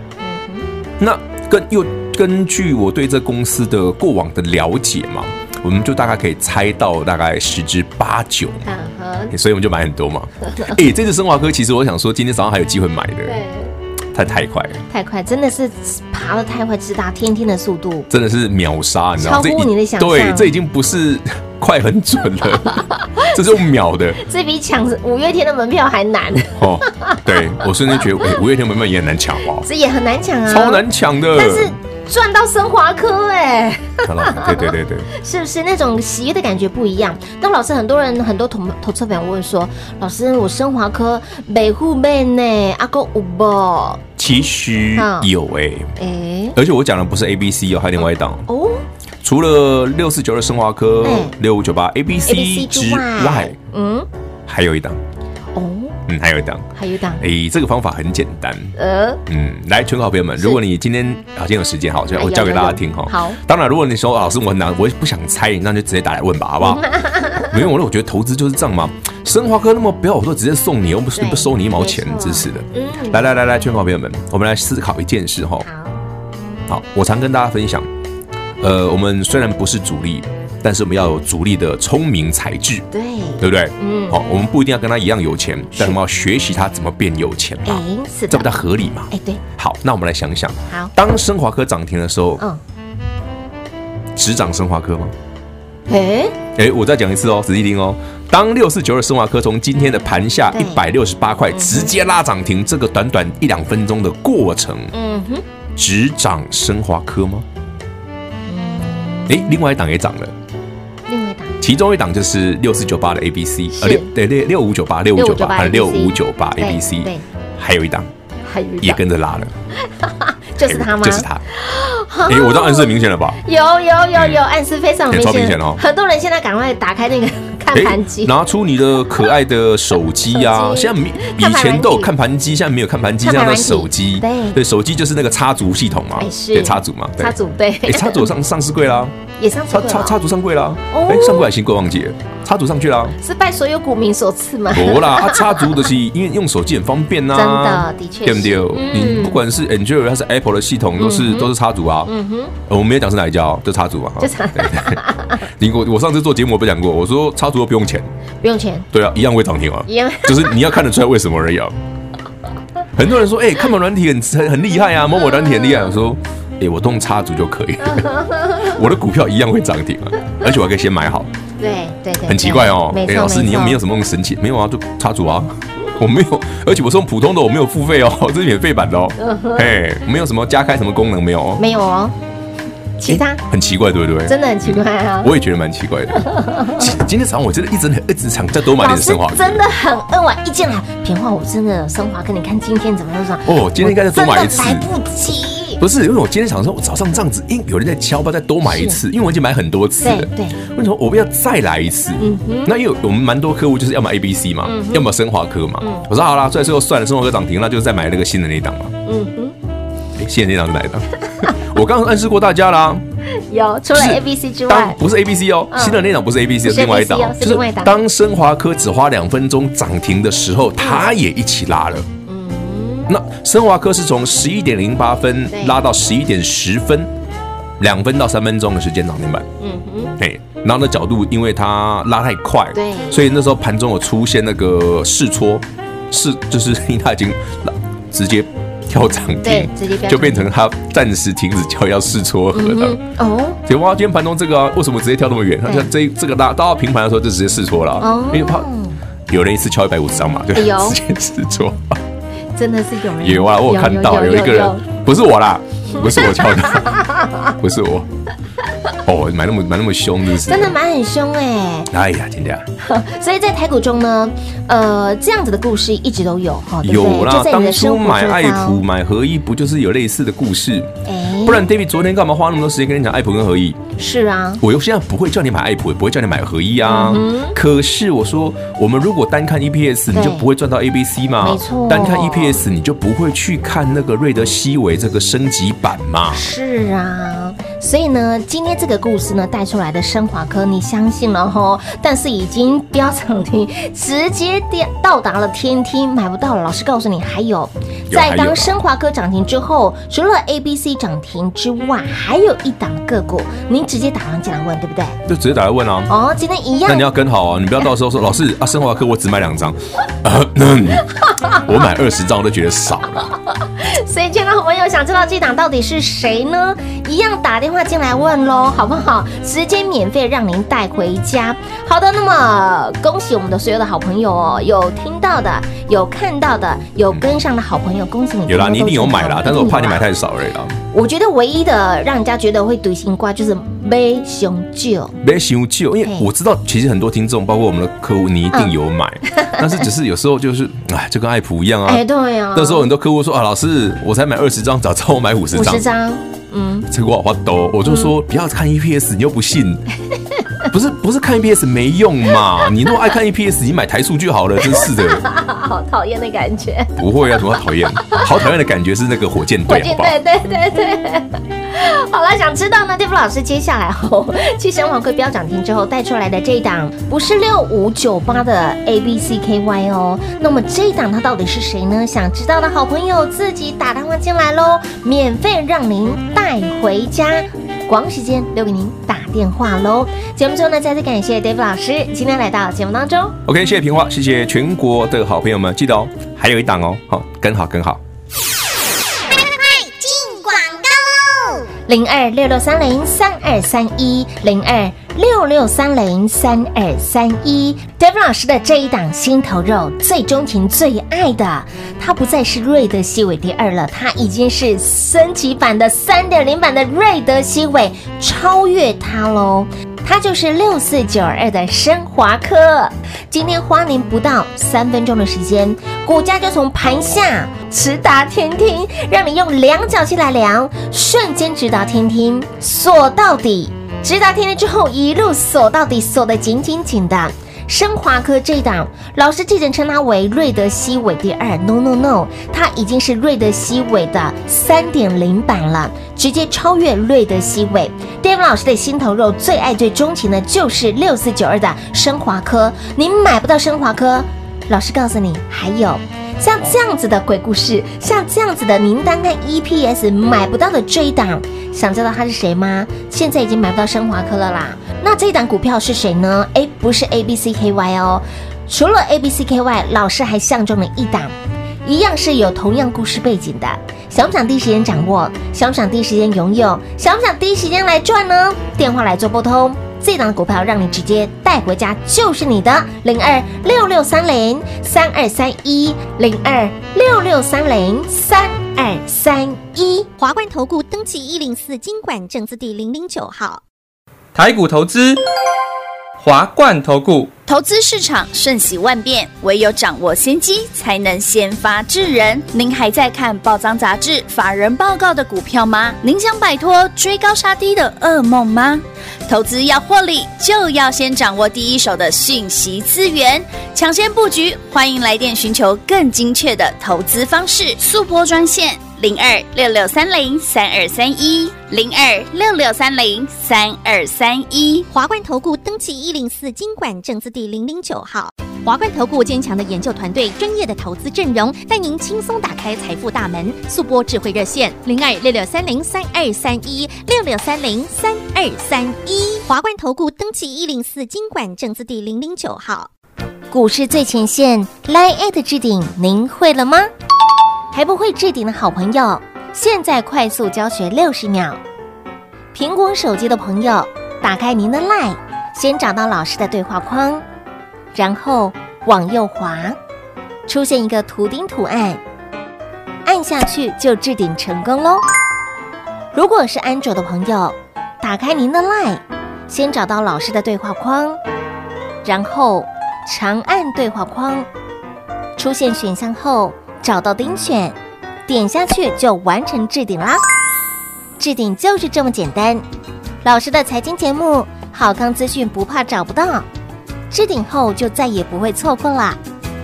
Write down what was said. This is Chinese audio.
那跟又根据我对这公司的过往的了解嘛。我们就大概可以猜到大概十之八九，所以我们就买很多嘛。哎，这次升华科其实我想说，今天早上还有机会买的，对，太太快了，太快，真的是爬的太快，直达天天的速度，真的是秒杀，你知道吗？超乎你的想象。对，这已经不是 快很准了，这是用秒的，这比抢五月天的门票还难。哦，对我瞬间觉得，五月天门票也很难抢哦？这也很难抢啊，超难抢的。但是。赚到升华科哎，对对对对，是不是？那种喜悦的感觉不一样？那老师，很多人很多同投资朋友问说，老师，我升华科每户妹呢，阿哥有不？其实有哎、欸，哎、欸，而且我讲的不是 A B C 哦，还有另外一档。哦。除了六四九二升华科、六五九八 A B C 之外，嗯，还有一档。嗯，还有一档，还有一档。哎，这个方法很简单。呃，嗯，来，全国好朋友们，如果你今天啊，今天有时间，好，我教给大家听哈。好。当然，如果你说老师我很难，我也不想猜，那就直接打来问吧，好不好？没有，我我觉得投资就是这样嘛。生华科那么不要，我说直接送你，又不是不收你一毛钱，真是的。嗯。来来来来，全国好朋友们，我们来思考一件事哈。好。好，我常跟大家分享，呃，我们虽然不是主力。但是我们要有足力的聪明才智，对，对不对？嗯，好，我们不一定要跟他一样有钱，但我们要学习他怎么变有钱嘛，这不太合理嘛？哎，对。好，那我们来想想，好，当升华科涨停的时候，嗯，只涨升华科吗？哎哎，我再讲一次哦，仔细听哦。当六四九二升华科从今天的盘下一百六十八块直接拉涨停，这个短短一两分钟的过程，嗯哼，只涨升华科吗？哎，另外一档也涨了。其中一档就是六四九八的 A B C，呃六对六六五九八六五九八还是六五九八 A B C，对，还有一档，还有也跟着拉了，就是他吗？就是他。哎，我这暗示很明显了吧？有有有有，暗示非常明显。哦。很多人现在赶快打开那个看盘机，拿出你的可爱的手机啊！现在以前都有看盘机，现在没有看盘机，现在的手机，对。对，手机就是那个插足系统嘛，对插足嘛，插足对。哎，插足上上市柜啦。也上插插插足上柜了，哎，上柜还新柜忘记了，插足上去啦，是拜所有股民所赐吗？不啦，它插足的是因为用手机很方便呐，真的，的确，对不对？你不管是 Android 还是 Apple 的系统，都是都是插足啊。嗯哼，我们没有讲是哪一家，就插足啊。就插。你我我上次做节目我不讲过，我说插足都不用钱，不用钱。对啊，一样会涨停啊，一样，就是你要看得出来为什么而已啊。很多人说，哎，看盘软体很很很厉害啊，某某软体很厉害，我说。哎，我动插足就可以，我的股票一样会涨停啊，而且我还可以先买好。对对对，很奇怪哦。哎，老师，你又没有什么神奇？没有啊，就插足啊，我没有，而且我是用普通的，我没有付费哦，这是免费版的哦。哎，没有什么加开什么功能没有哦？没有哦。其他很奇怪，对不对？真的很奇怪啊！我也觉得蛮奇怪的。今天早上我真的一直很一直想再多买点升华，真的很饿啊！一进来，平话我真的升华科，你看今天怎么样？哦，今天应该再多买一次。来不及。不是，因为我今天想说，我早上这样子，因有人在敲吧，再多买一次，因为我已经买很多次了。对，为什么我不要再来一次？嗯哼。那因为我们蛮多客户就是要么 A B C 嘛，要么升华科嘛。我说好啦，最后算了，升华科涨停，那就再买那个新的那一档嘛。嗯哼。哎，新的那档是哪一档？我刚刚暗示过大家啦。有，除了 A B C 之外，不是 A B C 哦，新的那档不是 A B C，是另外一档，就是当升华科只花两分钟涨停的时候，它也一起拉了。那升华科是从十一点零八分拉到十一点十分，两分到三分钟的时间涨停板。嗯哼，哎，然后那角度，因为它拉太快，对，所以那时候盘中有出现那个试戳，试就是因 为它已经直接跳涨停，就变成它暂时停止交易要试撮合了。哦，结果今天盘中这个为什么直接跳那么远？它像这这个拉到平盘的时候就直接试撮了，因为怕有人一次敲一百五十张嘛，对 直接试撮。真的是有人有啊，我有看到有一个人，不是我啦，不是我敲的，不是我。哦，买那么买那么凶，就是真的买很凶哎！哎呀，真的。所以在台股中呢，呃，这样子的故事一直都有哈。有啦，当初买爱普、买合一，不就是有类似的故事？不然 David 昨天干嘛花那么多时间跟你讲爱普跟合一？是啊，我又现在不会叫你买爱普，也不会叫你买合一啊。可是我说，我们如果单看 EPS，你就不会赚到 ABC 嘛？没错，单看 EPS，你就不会去看那个瑞德西韦这个升级版嘛？是啊。所以呢，今天这个故事呢带出来的升华科，你相信了吼？但是已经飙涨停，直接跌到达了天梯，买不到了。老师告诉你，还有，在当升华科涨停之后，除了 A、B、C 涨停之外，还有一档个股，您直接打上进来问，对不对？就直接打来问啊。哦，今天一样。那你要跟好啊，你不要到时候说老师 啊，升华科我只买两张，我买二十张我都觉得少了。所以，见到我朋友想知道这档到底是谁呢？一样打电话进来问喽，好不好？直接免费让您带回家。好的，那么恭喜我们的所有的好朋友哦，有听到的，有看到的，有跟上的好朋友，恭喜你！有啦，你一定有买啦，但是我怕你买太少而已啦。我觉得唯一的让人家觉得会怼心瓜就是买熊酒，买熊酒，因为我知道其实很多听众，包括我们的客户，你一定有买，嗯、但是只是有时候就是，哎，就跟爱普一样啊。哎，对啊。那时候很多客户说啊，老师，我才买二十张，早知道我买五十张。五十张，嗯，这个我好抖，我就说不要看 EPS，你又不信。不是不是看 EPS 没用嘛？你那么爱看 EPS，你买台数就好了，真是的。好讨厌的感觉。不会啊，怎么讨厌？好讨厌的感觉是那个火箭队，好不好？对对对对。好了，想知道呢？David 老师接下来后，继生华科飙涨停之后带出来的这一档，不是六五九八的 ABCKY 哦。那么这一档它到底是谁呢？想知道的好朋友自己打电话进来喽，免费让您带回家。广时间留给您打电话喽。节目中呢，再次感谢 David 老师今天来到节目当中。OK，谢谢平花，谢谢全国的好朋友们，记得哦，还有一档哦，好，跟好跟好。快快快进广告喽！零二六六三零三二三一零二六六三零三二三一，David 老师的这一档心头肉，最钟情、最爱的，它不再是瑞德西韦第二了，它已经是升级版的三点零版的瑞德西韦，超越它喽。它就是六四九二的升华科，今天花您不到三分钟的时间，股价就从盘下直达天庭，让你用量角器来量，瞬间直达天庭，锁到底。直达天庭之后，一路锁到底，锁得紧紧紧的。升华科这一档，老师记得称它为瑞德西韦第二，no no no，它已经是瑞德西韦的三点零版了，直接超越瑞德西韦。David 老师的心头肉，最爱最钟情的就是六四九二的升华科，你买不到升华科，老师告诉你，还有。像这样子的鬼故事，像这样子的，您单看 EPS 买不到的这一档，想知道他是谁吗？现在已经买不到升华科了啦。那这一档股票是谁呢？诶，不是 ABCKY 哦，除了 ABCKY，老师还相中了一档，一样是有同样故事背景的。想不想第一时间掌握？想不想第一时间拥有？想不想第一时间来赚呢？电话来做拨通。这档股票让你直接带回家就是你的零二六六三零三二三一零二六六三零三二三一。华冠投顾登记一零四经管证字第零零九号。台股投资华冠投顾。投资市场瞬息万变，唯有掌握先机，才能先发制人。您还在看报章杂志、法人报告的股票吗？您想摆脱追高杀低的噩梦吗？投资要获利，就要先掌握第一手的讯息资源，抢先布局。欢迎来电寻求更精确的投资方式，速拨专线。零二六六三零三二三一，零二六六三零三二三一，华冠投顾登记一零四经管证字第零零九号。华冠投顾坚强的研究团队，专业的投资阵容，带您轻松打开财富大门。速播智慧热线零二六六三零三二三一六六三零三二三一。华冠投顾登记一零四经管证字第零零九号。股市最前线，Line@ 的置顶，您会了吗？还不会置顶的好朋友，现在快速教学六十秒。苹果手机的朋友，打开您的 LINE，先找到老师的对话框，然后往右滑，出现一个图钉图案，按下去就置顶成功喽。如果是安卓的朋友，打开您的 LINE，先找到老师的对话框，然后长按对话框，出现选项后。找到钉选，点下去就完成置顶啦。置顶就是这么简单。老师的财经节目，好康资讯不怕找不到。置顶后就再也不会错过啦，